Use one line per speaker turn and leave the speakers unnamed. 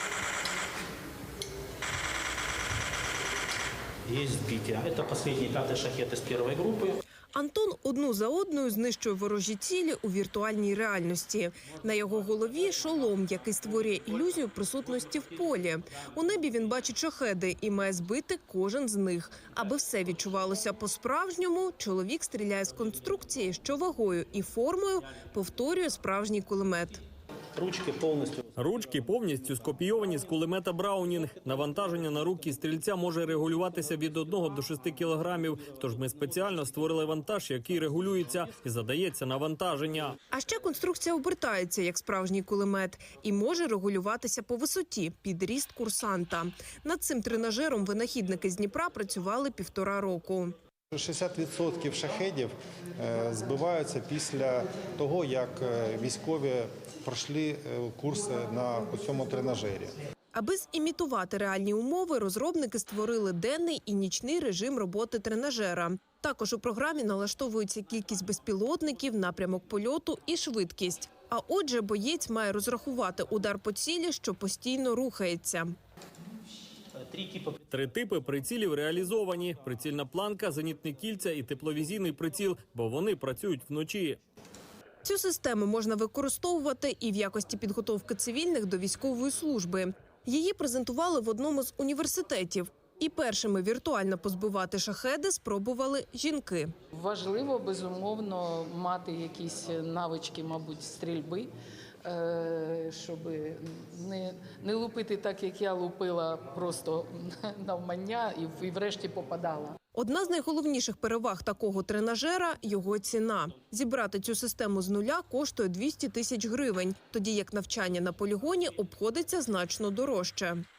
Є збиття. Це останній п'ятий шахет із першої групи.
Антон одну за одною знищує ворожі цілі у віртуальній реальності. На його голові шолом, який створює ілюзію присутності в полі. У небі він бачить шахеди і має збити кожен з них. Аби все відчувалося по-справжньому, чоловік стріляє з конструкції, що вагою і формою повторює справжній кулемет.
Ручки полностью.
Ручки повністю скопійовані з кулемета Браунінг. Навантаження на руки стрільця може регулюватися від 1 до 6 кілограмів. Тож ми спеціально створили вантаж, який регулюється і задається навантаження.
А ще конструкція обертається як справжній кулемет і може регулюватися по висоті під ріст курсанта. Над цим тренажером винахідники з Дніпра працювали півтора року.
60% шахедів е, збиваються після того, як е, військові пройшли е, курси на цьому тренажері.
Аби зімітувати реальні умови, розробники створили денний і нічний режим роботи тренажера. Також у програмі налаштовується кількість безпілотників, напрямок польоту і швидкість. А отже, боєць має розрахувати удар по цілі, що постійно рухається.
Три
типи прицілів реалізовані: прицільна планка, зенітне кільця і тепловізійний приціл, бо вони працюють вночі.
Цю систему можна використовувати і в якості підготовки цивільних до військової служби. Її презентували в одному з університетів. І першими віртуально позбивати шахеди спробували жінки.
Важливо безумовно мати якісь навички, мабуть, стрільби, е, щоб не, не лупити так, як я лупила просто навмання і, і врешті попадала.
Одна з найголовніших переваг такого тренажера його ціна. Зібрати цю систему з нуля коштує 200 тисяч гривень, тоді як навчання на полігоні обходиться значно дорожче.